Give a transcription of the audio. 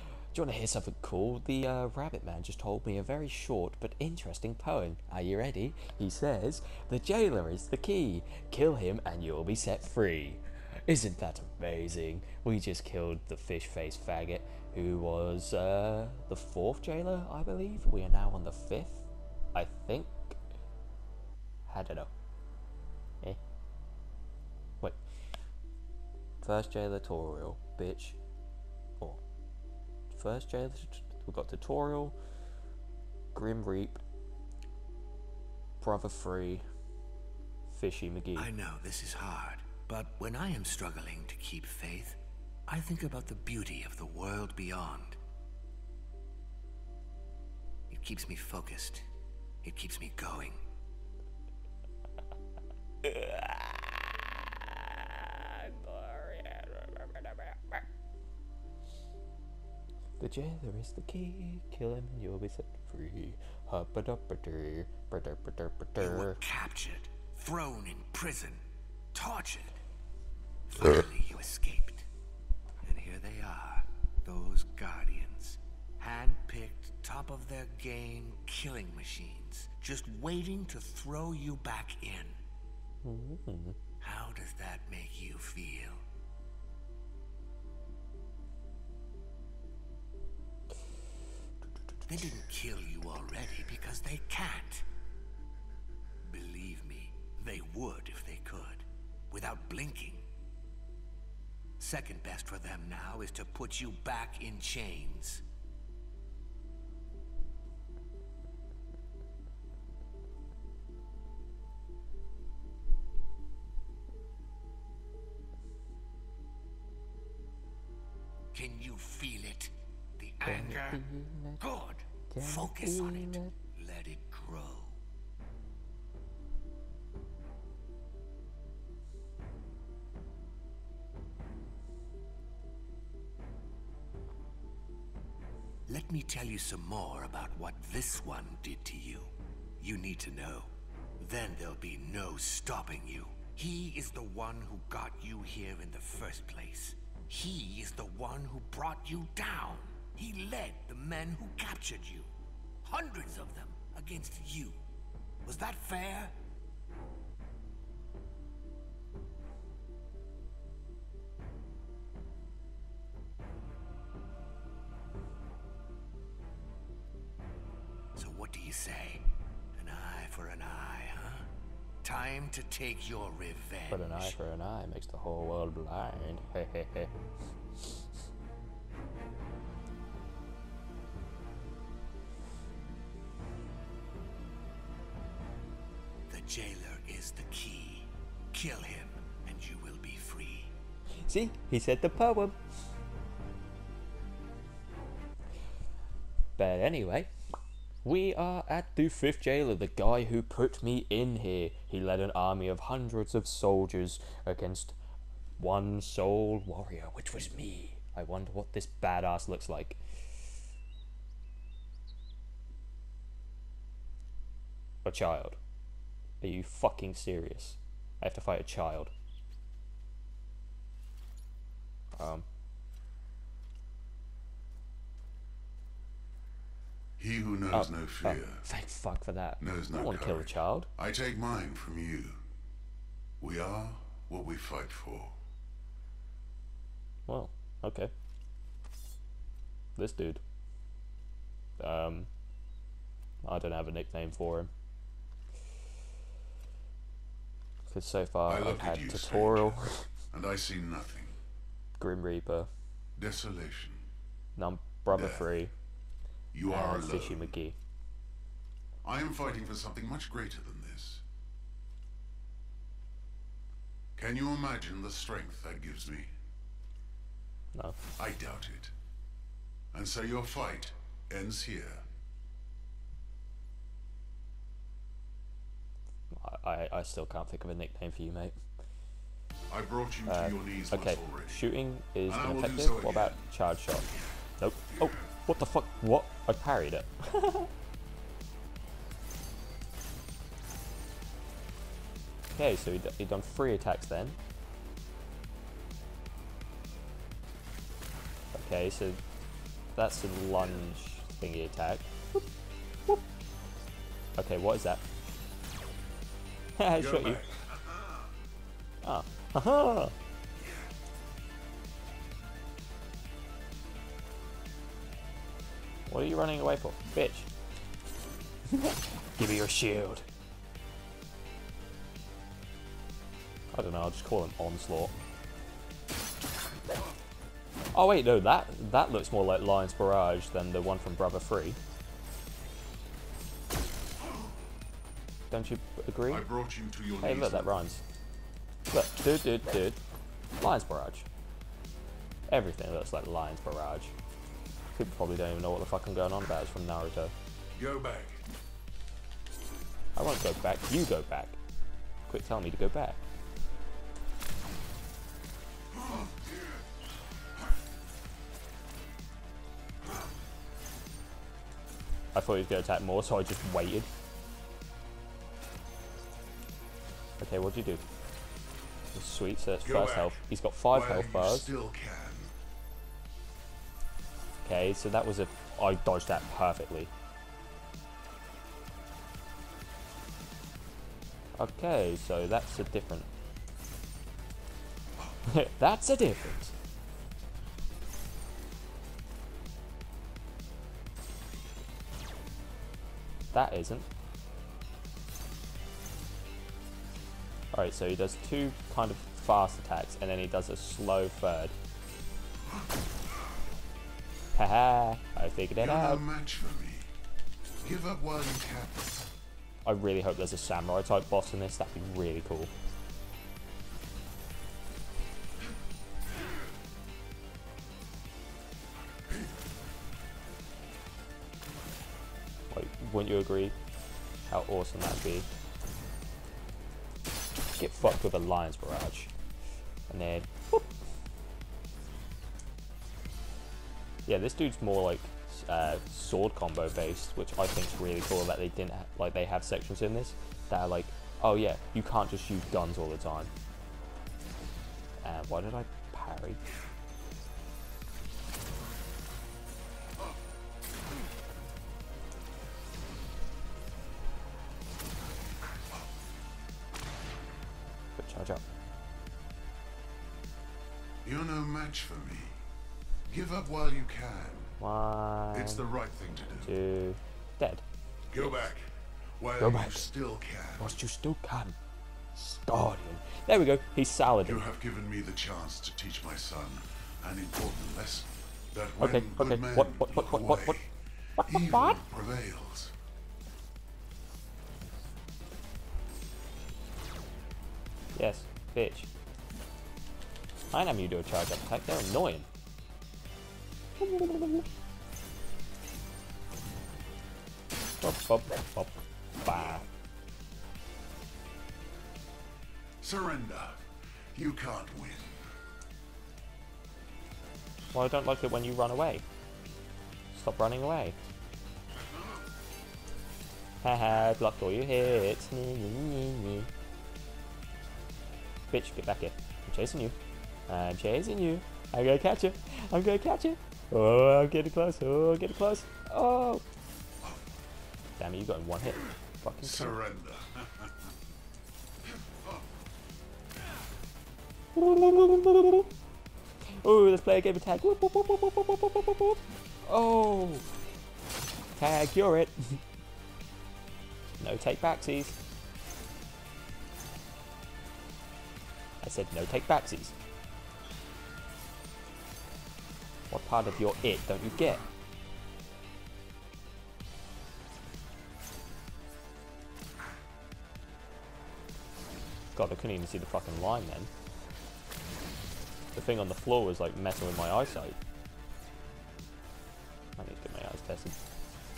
Do you want to hear something cool? The uh, Rabbit Man just told me a very short but interesting poem. Are you ready? He says, The jailer is the key. Kill him and you'll be set free. Isn't that amazing? We just killed the fish face faggot, who was uh, the fourth jailer, I believe. We are now on the fifth, I think. I don't know. First jailer tutorial, bitch. Or first jailer. We've got tutorial, Grim Reap, Brother Free, Fishy McGee. I know this is hard, but when I am struggling to keep faith, I think about the beauty of the world beyond. It keeps me focused. It keeps me going. jailer is the key. Kill him and you'll be set free. Hubba-dubba-doo, You ba-da-ba-da-ba-da. were captured, thrown in prison, tortured. Uh. Finally, you escaped. And here they are, those guardians. Hand-picked, top of their game killing machines, just waiting to throw you back in. Hmm. How does that make you feel? They didn't kill you already because they can't. Believe me, they would if they could, without blinking. Second best for them now is to put you back in chains. Let me tell you some more about what this one did to you. You need to know. Then there'll be no stopping you. He is the one who got you here in the first place. He is the one who brought you down. He led the men who captured you. Hundreds of them against you. Was that fair? What do you say? An eye for an eye, huh? Time to take your revenge. But an eye for an eye makes the whole world blind. The jailer is the key. Kill him, and you will be free. See, he said the poem. But anyway, we are at the fifth jailer, the guy who put me in here. He led an army of hundreds of soldiers against one sole warrior, which was me. I wonder what this badass looks like. A child. Are you fucking serious? I have to fight a child. Um, He who knows no oh, fear thank fuck for that. knows no don't want to kill a child. I take mine from you. We are what we fight for. Well, okay. This dude. Um, I don't have a nickname for him. Because so far I I've had you, tutorial, and I see nothing. Grim Reaper, Desolation. Num Brother Death. Free, You are and alone. Fishy McGee. I am fighting for something much greater than this. Can you imagine the strength that gives me? No. I doubt it. And so your fight ends here. I, I, still can't think of a nickname for you, mate. I brought you to your knees Uh, Okay, shooting is And I will do ineffective. so what about charge shot? Nope. Oh, what the fuck? What? I parried it. Okay, so he, he done three attacks then. Okay, so that's a lunge thingy attack. Whoop, whoop. Okay, what is that? I shot you. Ah. Haha! What are you running away for? Bitch. Give me your shield. I don't know, I'll just call him Onslaught. Oh wait, no, that that looks more like Lion's Barrage than the one from Brother 3. Don't you agree? I brought you to your Hey, look, that rhymes. Look, dude, dude, dude. Lion's Barrage. Everything looks like Lion's Barrage. People probably don't even know what the fuck I'm going on about. It's from Naruto. Go back. I won't go back. You go back. Quit telling me to go back. I thought he was going to attack more, so I just waited. Okay, what'd you do? Sweet, so that's Go first back. health. He's got five While health bars. still can. Okay, so that was a. I dodged that perfectly. Okay, so that's a different. that's a difference. That isn't. Alright, so he does two kind of fast attacks and then he does a slow third. Haha, I figured it You're no out. match for me. Give up you. I really hope there's a samurai type boss in this, that'd be really cool. Like, wouldn't you agree? How awesome that'd be. Get fucked with a lion's barrage. And then Yeah, this dude's more like uh, sword combo based, which I think is really cool that they didn't like they have sections in this that are like, oh yeah, you can't just use guns all the time. And why did I parry? Charge up. You're no match for me. Give up while you can. One, It's the right thing to do. two, dead. Go back. While Go you back. still can. Whilst you still can. Guardian. There we go. He's salad. You Saladin. have given me the chance to teach my son an important lesson. That when Okay, okay. men What, what, what, what, what, what? What, what, evil what? prevails. Yes, bitch. I am you do a charge up attack. They're annoying. Surrender. You can't win. Well, I don't like it when you run away. Stop running away. Haha, blocked all your hits. Nee, nee, nee, nee. Bitch, get back here. I'm chasing you. I'm chasing you. I'm gonna catch you. I'm gonna catch you. Oh, I'm getting close. Oh, I'm getting close. Oh. Damn it, you got one hit. Fucking Surrender. oh, let's play a game of tag. Oh. Tag, you're it. no take backsies. I said no take backsies. What part of your it don't you get? God, I couldn't even see the fucking line then. The thing on the floor was like messing with my eyesight. I need to get my eyes tested.